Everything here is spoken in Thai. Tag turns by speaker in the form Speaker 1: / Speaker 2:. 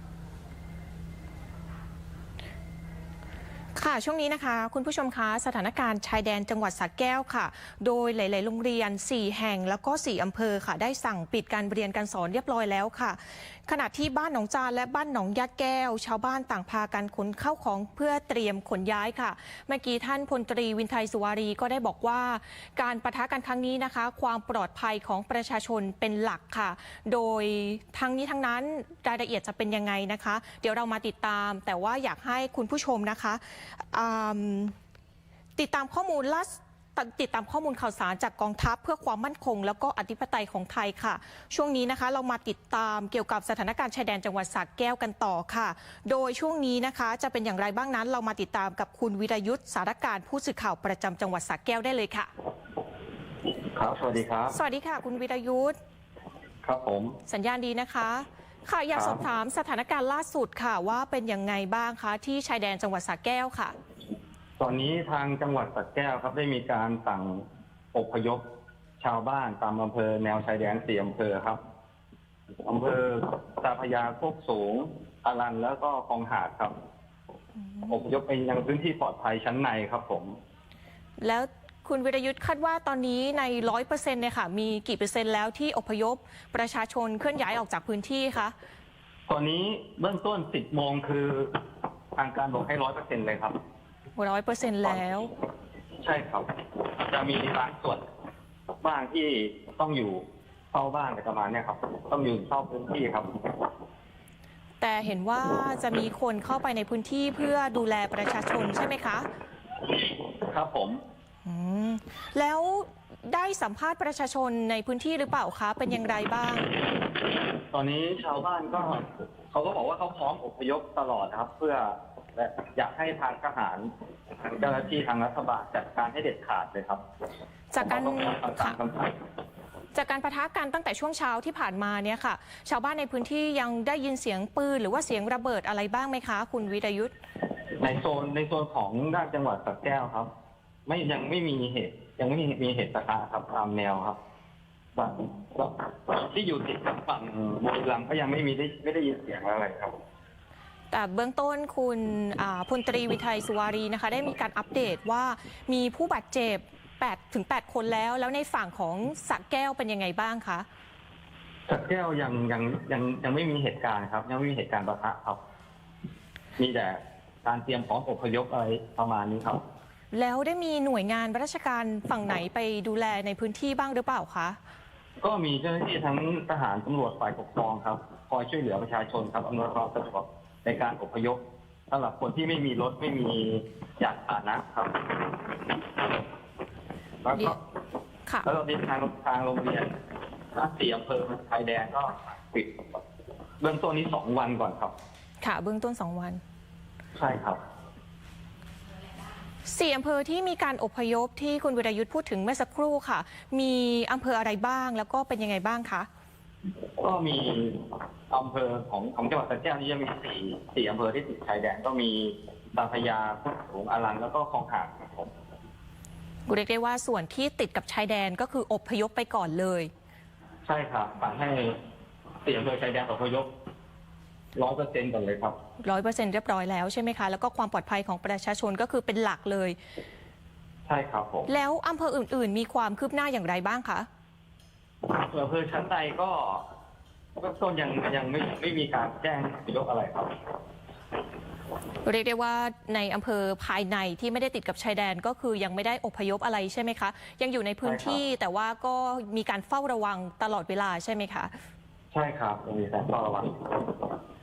Speaker 1: ค่ะช่วงนี้นะคะ คุณผู้ชมคะสถานการณ์ชายแดนจังหวัดสระแก้วค่ะ โดยหลาย ๆ โรงเรียน 4 แห่งแล้วก็ 4 อำเภอค่ะ ได้สั่งปิดการเรียนการสอนเรียบร้อยแล้วค่ะขณะที่บ้านหนองจานและบ้านหนองยะแก้ว ชาวบ้านต่างพากันขนเข้าของเพื่อเตรียมขนย้ายค่ะ เมื่อกี้ท่านพลตรีวินไทยสุวารีก็ได้บอกว่า การประทะกันครั้งนี้นะคะ ความปลอดภัยของประชาชนเป็นหลักค่ะ โดยทั้งนี้ทั้งนั้นรายละเอียดจะเป็นยังไงนะคะ เดี๋ยวเรามาติดตาม แต่ว่าอยากให้คุณผู้ชมนะคะติดตามข้อมูลล่าสุด ติดตามข้อมูลข่าวสารจากกองทัพเพื่อความมั่นคง แล้วก็อธิปไตยของไทยค่ะ ช่วงนี้นะคะเรามาติดตามเกี่ยวกับสถานการณ์ชายแดนจังหวัดสระแก้วกันต่อค่ะ โดยช่วงนี้นะคะจะเป็นอย่างไรบ้างนั้น เรามาติดตามกับคุณวิรยุทธ์สารการผู้สื่อข่าวประจำจังหวัดสระแก้วได้เลยค่ะ
Speaker 2: ครับสวัสดีครับ
Speaker 1: สวัสดีค่ะ คุณวิรยุทธ์
Speaker 2: ครับผม
Speaker 1: สัญญาณดีนะคะค่ะอยาก
Speaker 2: ครับ
Speaker 1: สอบถามสถานการณ์ล่าสุดค่ะว่าเป็นยังไงบ้างคะที่ชายแดนจังหวัดสระแก้วค่ะ
Speaker 2: ต อนนี้ทางจังหวัดสระแก้วครับได้มีการสั่งอพยพชาวบ้านตามอำเภอแนวชายแดนสี่อำเภอครับอำเภอตาพระยาโคกสูงอารันแล้วก็คลองหาดครับอพยพไปยังพื้นที่ปลอดภัยชั้นในครับผม
Speaker 1: แล้วคุณวิรยุทธ์คาดว่าตอนนี้ในร้อยเปอร์เซ็นต์เนี่ยค่ะ มีกี่เปอร์เซ็นต์แล้วที่อพยพประชาชนเคลื่อนย้ายออกจากพื้นที่คะ
Speaker 2: ตอนนี้เบื้องต้น10โมงคือทางการบอกให้ร้อยเปอร์เซ็นเลยครับ
Speaker 1: ร้อยเปอร์เซ็นต์แล้ว
Speaker 2: ใช่ครับ จะมีบางส่วนบ้างที่ต้องอยู่เฝ้าบ้านอะไรประมาณเนี้ยครับ ต้องอยู่เฝ้าพื้นที่ครับ
Speaker 1: แต่เห็นว่าจะมีคนเข้าไปในพื้นที่เพื่อดูแลประชาชนใช่ไหมคะ
Speaker 2: ครับผม
Speaker 1: อืมแล้วได้สัมภาษณ์ประชาชนในพื้นที่หรือเปล่าคะเป็นอย่างไรบ้าง
Speaker 2: ตอนนี้ชาวบ้านก็เขาก็บอกว่าเขาพร้อมอพยพตลอดนะครับ เพื่อ และอยากให้ทางทหารทางเจ้าหน้าที่ทางรัฐบาลจัดการให้เด็ดขาดเลยครับ
Speaker 1: จากการ
Speaker 2: เขต้องทำตาม
Speaker 1: ค่ะ
Speaker 2: คำสั่ง
Speaker 1: จากการประทะกันตั้งแต่ช่วงเช้าที่ผ่านมาเนี่ยค่ะ ชาวบ้านในพื้นที่ยังได้ยินเสียงปืนหรือว่าเสียงระเบิดอะไรบ้างไหมคะ คุณวิรยุทธ์
Speaker 2: ในโซนในโซนของด้านจังหวัดสระแก้วครับ ไม่ยังไม่มีเหตุ ยังไม่มีมีเหตุปะทะครับตามแนวครับฝั่งที่อยู่ติดกับฝั่งบุรีรัมย์ก็ยังไม่มีได้ไม่ได้ยินเสียงอะไรครับ
Speaker 1: แต่ เบื้องต้นคุณอ่าพลตรีวิทัยสุวารีนะคะได้มีการอัปเดตว่ามีผู้บาดเจ็บ8ถึง 8 คนแล้ว แล้วในฝั่งของสระแก้วเป็นยังไงบ้างคะ
Speaker 2: สระแก้วยังยังยังยังไม่มีเหตุการณ์ครับ ยังไม่มีเหตุการณ์ปะทะครับ มีแต่การเตรียมพร้อมอพยพอะไรประมาณนี้ครับ
Speaker 1: แล้วได้มีหน่วยงานราชการฝั่งไหนไปดูแลในพื้นที่บ้างหรือเปล่าคะ
Speaker 2: ก็มีเจ้าหน้าที่ทั้งทหารตำรวจฝ่ายปกครองครับ คอยช่วยเหลือประชาชนครับอำนวยความสะดวก ในการอพยพสำหรับคนที่ไม่มีรถไม่มียานพาหนะครับแล้วก็
Speaker 1: ค่ะ
Speaker 2: แล้วตอนนี้ทางทางโรงเรียนทั้งสี่อำเภอชายแดนก็ปิดเบื้องต้นนี้สองวันก่อนครับ
Speaker 1: ค่ะเบื้องต้น2วัน
Speaker 2: ใช่ครับ
Speaker 1: สี่อำเภอที่มีการอพยพที่คุณวิรยุทธ์พูดถึงเมื่อสักครู่ค่ะ มีอำเภออะไรบ้างแล้วก็เป็นยังไงบ้างคะ
Speaker 2: ก็มีอำเภอของของจังหวัดสระแก้วนี่จะมีสี่สี่อำเภอที่ติดชายแดนก็มีตาพระยาพุทธสูงอารันแล้วก็คลองหาดครับผม
Speaker 1: เรียกได้ว่าส่วนที่ติดกับชายแดนก็คืออพยพไปก่อนเลย
Speaker 2: ใช่ครับสั่งให้สี่อำเภอชายแดนอพยพร้อยเปอร์เซ็นต์ก่อนเลยครับ
Speaker 1: ร้อยเปอร์เซ็นต์เรียบร้อยแล้วใช่ไหมคะ แล้วก็ความปลอดภัยของประชาชนก็คือเป็นหลักเลย
Speaker 2: ใช่ครับผม
Speaker 1: แล้วอำเภออื่น ๆ มีความคืบหน้าอย่างไรบ้างคะ
Speaker 2: ส่วนอำเภอชั้นในก็เบื้องต้นยังยังไม่ไม่มีการแจ้งอพยพอะไรครับ
Speaker 1: เรียกได้ว่าในอำเภอภายในที่ไม่ได้ติดกับชายแดนก็คือยังไม่ได้อพยพอะไรใช่ไหมคะ ยังอยู่ในพื้นที่แต่ว่าก็มีการเฝ้าระวังตลอดเวลาใช่ไหมคะ
Speaker 2: ใช่ครับยังมีการเฝ้าระวัง